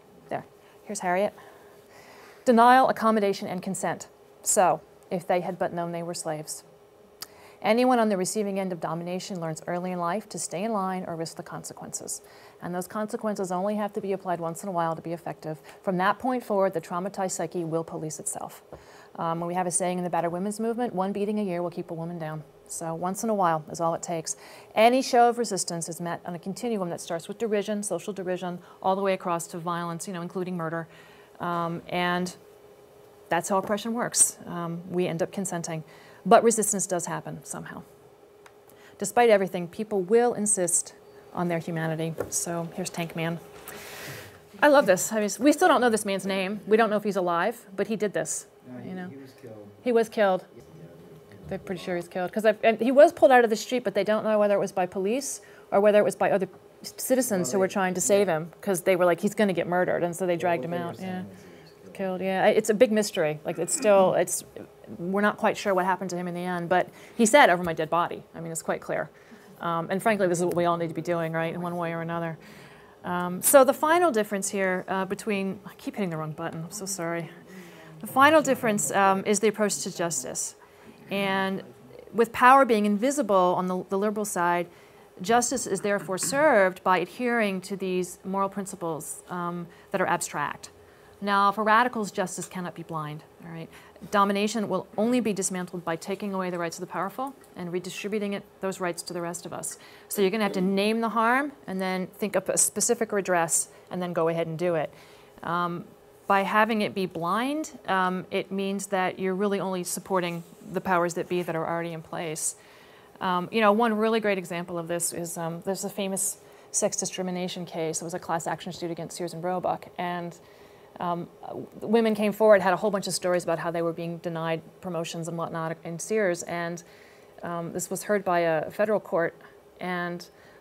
There, here's Harriet. Denial, accommodation, and consent. So, if they had but known they were slaves. Anyone on the receiving end of domination learns early in life to stay in line or risk the consequences. And those consequences only have to be applied once in a while to be effective. From that point forward, the traumatized psyche will police itself. Um, we have a saying in the Battered Women's Movement, one beating a year will keep a woman down. So once in a while is all it takes. Any show of resistance is met on a continuum that starts with derision, social derision, all the way across to violence, you know, including murder. Um, and that's how oppression works. Um, we end up consenting. But resistance does happen somehow. Despite everything, people will insist on their humanity. So here's Tank Man. I love this. I mean, we still don't know this man's name. We don't know if he's alive, but he did this. No, he, you know, he was killed. he was killed. They're pretty sure he's killed because he was pulled out of the street, but they don't know whether it was by police or whether it was by other citizens Well, who were trying to save him because they were like, he's going to get murdered, and so they dragged What him out. Yeah, is he was killed. killed. Yeah, it's a big mystery. Like it's still, it's we're not quite sure what happened to him in the end, but he said over my dead body. I mean, it's quite clear. Um, and frankly, this is what we all need to be doing, right, in one way or another. Um, so the final difference here uh, between, I keep hitting the wrong button, I'm so sorry. The final difference um, is the approach to justice. And with power being invisible on the, the liberal side, justice is therefore served by adhering to these moral principles um, that are abstract. Now, for radicals, justice cannot be blind. All right, domination will only be dismantled by taking away the rights of the powerful and redistributing it, those rights to the rest of us. So you're going to have to name the harm and then think up a specific redress and then go ahead and do it. Um, by having it be blind, um, it means that you're really only supporting the powers that be that are already in place. Um, you know, one really great example of this is um, there's a famous sex discrimination case. It was a class action suit against Sears and Roebuck, and um, women came forward, had a whole bunch of stories about how they were being denied promotions and whatnot in Sears, and um, this was heard by a federal court, and